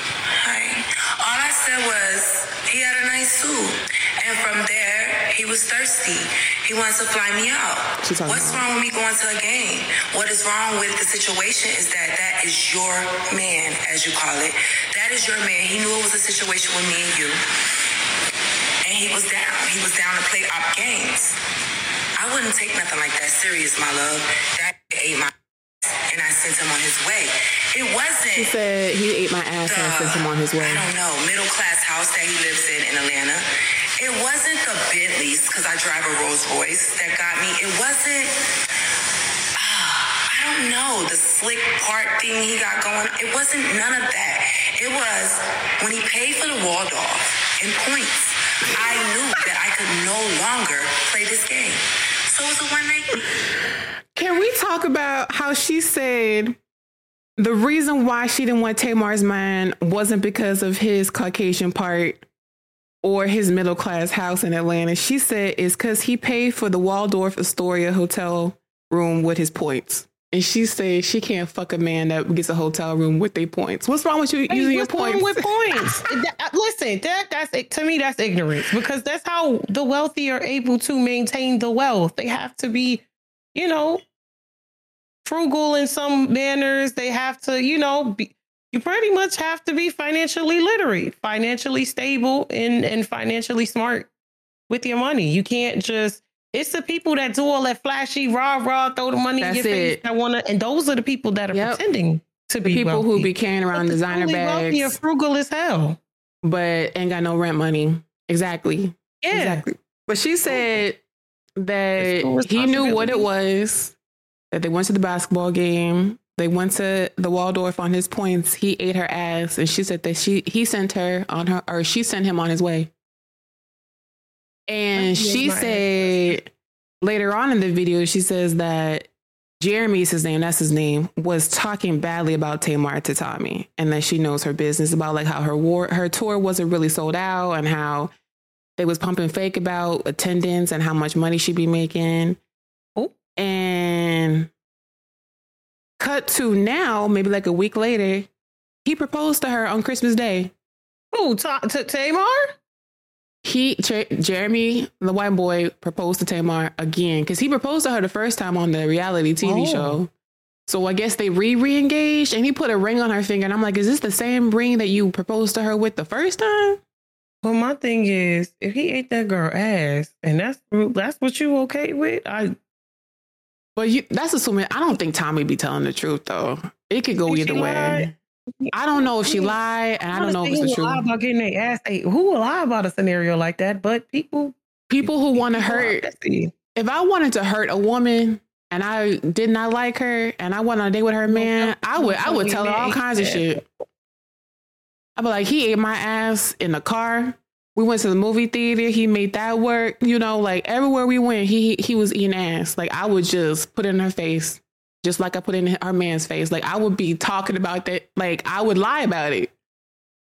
hi. suit. And from there, he was thirsty. He wants to fly me out. What's wrong with me going to a game? What is wrong with the situation is that that is your man, as you call it. That is your man. He knew it was a situation with me and you. And he was down. He was down to play op games. I wouldn't take nothing like that serious, my love. That ate my and I sent him on his way. It wasn't He said he ate my ass and I sent him on his way. I don't know, middle class house that he lives in in Atlanta. It wasn't the Bentleys, because I drive a Rolls Royce, that got me. It wasn't, ah, I don't know, the slick part thing he got going. It wasn't none of that. It was when he paid for the Waldorf in points. I knew that I could no longer play this game. So it was a one night. Can we talk about how she said the reason why she didn't want Tamar's mind wasn't because of his Caucasian part or his middle class house in Atlanta? She said it's because he paid for the Waldorf Astoria hotel room with his points. And she said she can't fuck a man that gets a hotel room with their points. What's wrong with you Hey, using your what's wrong points? with points? Uh, listen, that that's to me that's ignorance because that's how the wealthy are able to maintain the wealth. They have to be, you know, frugal in some manners. They have to, you know, be, you pretty much have to be financially literate, financially stable, and and financially smart with your money. You can't just. It's the people that do all that flashy rah rah, throw the money That's in your face. it. That wanna, and those are the people that are Yep. pretending to the be people who be carrying around But designer wealthy are frugal as hell. but ain't got no rent money. Exactly. Yeah. Exactly. But she said that he knew what it was, that they went to the basketball game. They went to the Waldorf on his points. He ate her ass. And she said that she he sent her on her or she sent him on his way. And she ass. said later on in the video, she says that Jeremy's his name, that's his name, was talking badly about Tamar to Tommie and that she knows her business about like how her war her tour wasn't really sold out and how they was pumping fake about attendance and how much money she'd be making. Oh. And cut to now, maybe like a week later, he proposed to her on Christmas Day. Who? Ta- T- Tamar? He, Jer- Jeremy, the white boy, proposed to Tamar again because he proposed to her the first time on the reality TV Oh. show. So I guess they re re engaged and he put a ring on her finger. And I'm like, is this the same ring that you proposed to her with the first time? Well, my thing is, if he ate that girl ass, and that's that's what you okay with, I But you, that's assuming. I don't think Tommie be telling the truth though. It could go Think either way. lied? I don't know if she lied, and I don't know if it's the Honestly, who will lie truth. about getting their ass ate. Who will lie about a scenario like that? But people, People who want to hurt. If I wanted to hurt a woman and I did not like her, and I went on a date with her man, I would. I would tell her all kinds of shit. I'd be like, he ate my ass in the car. We went to the movie theater. He made that work. You know, like everywhere we went, he he was eating ass. Like I would just put it in her face, just like I put it in her man's face. Like I would be talking about that. Like I would lie about it,